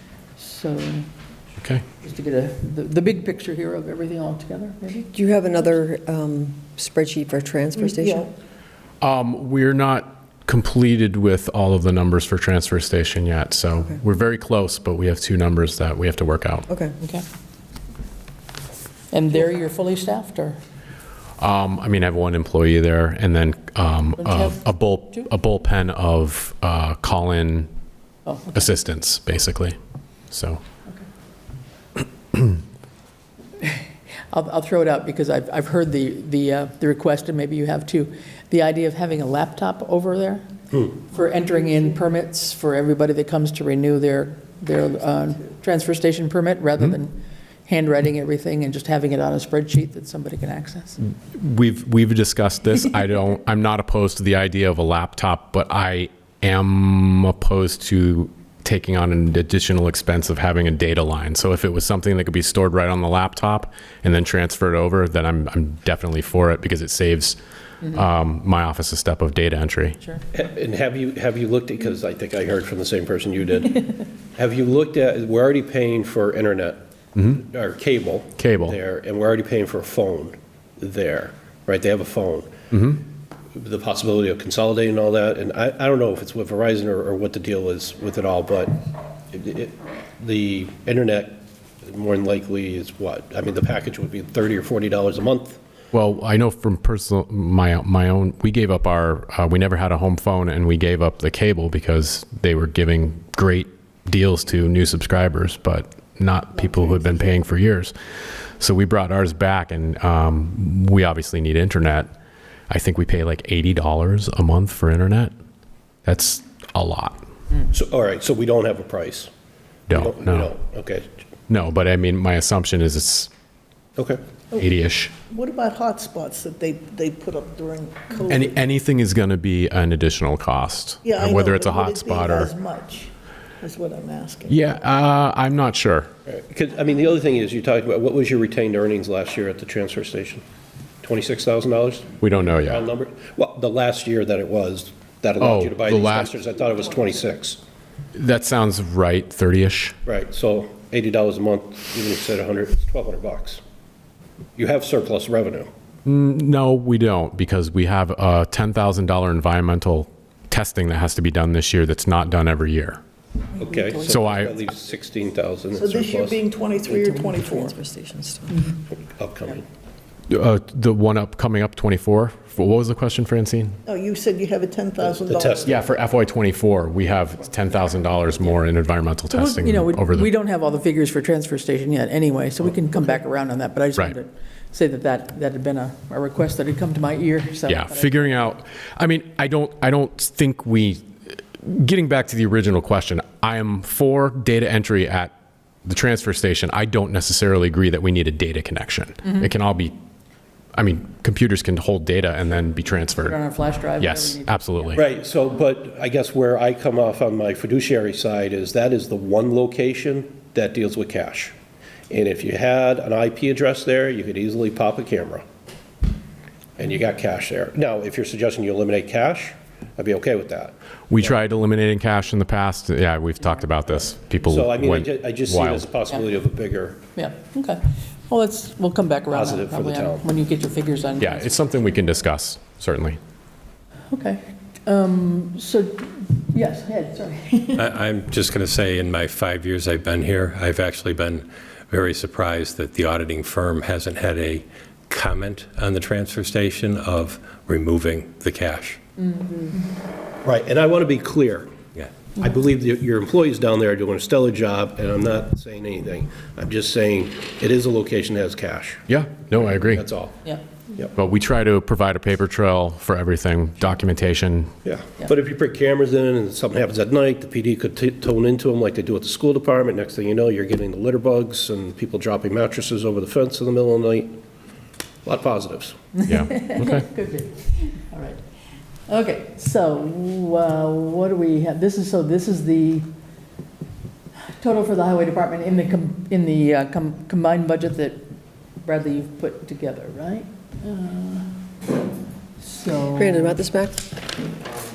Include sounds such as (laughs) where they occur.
So, Okay. just to get a, the, the big picture here of everything all together, maybe? Do you have another um, spreadsheet for transfer station? Um, We're not completed with all of the numbers for transfer station yet, so Okay. we're very close, but we have two numbers that we have to work out. Okay. Okay. And there you're fully staffed, or? Um, I mean, I have one employee there, and then um, Don't you a have a bull, two? a bullpen of uh, call-in Oh, okay. assistants, basically. So, I'll, I'll throw it out because I've, I've heard the, the, uh, the request, and maybe you have too, the idea of having a laptop over there for entering in permits for everybody that comes to renew their, their uh, transfer station permit, rather than handwriting everything and just having it on a spreadsheet that somebody can access. we've, we've discussed this. I don't, I'm not opposed to the idea of a laptop, but I am opposed to taking on an additional expense of having a data line. So if it was something that could be stored right on the laptop and then transferred over, then I'm, I'm definitely for it because it saves um, my office a step of data entry. Sure. And have you, have you looked at, because I think I heard from the same person you did, have you looked at, we're already paying for internet, or cable. Mm-hmm. Cable. There, and we're already paying for a phone there, right? They have a phone. Mm-hmm. The possibility of consolidating all that, and I, I don't know if it's with Verizon or, or what the deal is with it all, but it- it- the internet more than likely is what? I mean, the package would be 30 or 40 dollars a month. Well, I know from personal my my own. We gave up our. Uh, we never had a home phone, and we gave up the cable because they were giving great deals to new subscribers, but not people who had been paying for years. So we brought ours back, and um, we obviously need internet. I think we pay like eighty dollars a month for internet. That's a lot. So, all right, so we don't have a price. We No, don't- we no, don't. Okay, no. But I mean, my assumption is it's okay. eighty-ish. What about hotspots that they, they put up during COVID? Any, anything is going to be an additional cost, Yeah, I know, whether it's a but would it be hotspot or. As much, is what I'm asking. Yeah, uh, I'm not sure. Because, I mean, the other thing is, you talked about, what was your retained earnings last year at the transfer station? $26,000? We don't know Round yet. number? Well, the last year that it was, that allowed you Oh, to buy the these last- dumpsters, I thought it was 26. That sounds right, 30-ish. Right, so $80 a month, even if you said 100, it's 1,200 bucks. You have surplus revenue. No, we don't, because we have a $10,000 environmental testing that has to be done this year that's not done every year. Okay, So so I- that leaves 16,000 in Mm-hmm. So this year surplus being 23 or 24? Transfer station stuff. upcoming. Uh, The one up, coming up 24, what was the question, Francine? Oh, you said you have a $10,000. The test. Yeah, for FY '24, we have $10,000 more in environmental So we- testing You know, we- over we the, Oh, don't have all the figures for transfer station yet, anyway, so we can come back around on that, but I just wanted Right. to say that that, that had been a, a request that had come to my ear, so. yeah, but I- figuring out, I mean, I don't, I don't think we, getting back to the original question, I am for data entry at the transfer station. I don't necessarily agree that we need a data connection. Mm-hmm. It can all be, I mean, computers can hold data and then be Put it transferred. on a flash drive. whatever Yes, you need. absolutely. Right, so, but I guess where I come off on my fiduciary side is that is the one location that deals with cash. And if you had an IP address there, you could easily pop a camera. And you got cash there. Now, if you're suggesting you eliminate cash, I'd be okay with that. We tried eliminating cash in the past. Yeah, we've talked about this. People So I mean, I went ju- I just see it wild. as a possibility of a bigger, Yeah, okay. Well, let's, we'll come back around. on it Positive for the probably on- town. When you get your figures on. Yeah, it's something we can discuss, certainly. Okay. Um, So, yes, Ed, sorry. (laughs) I- I'm just going to say, in my five years I've been here, I've actually been very surprised that the auditing firm hasn't had a comment on the transfer station of removing the cash. right, and I want to be clear. Yeah. I believe that your employees down there are doing a stellar job, and I'm not saying anything. I'm just saying it is a location that has cash, Yeah, no, I agree. that's all. Yeah. But we try to provide a paper trail for everything, documentation. Yeah, but if you put cameras in and something happens at night, the PD could t- tone into them like they do at the school department. Next thing you know, you're getting the litter bugs and people dropping mattresses over the fence in the middle of the night. A Lot of positives. Yeah, okay. (laughs) Good, good. All right. Okay, so uh, what do we have? This is, so this is the total for the highway department in the, com- in the uh, com- combined budget that Bradley, you've put together, right? Uh, So. Brandon, about this back?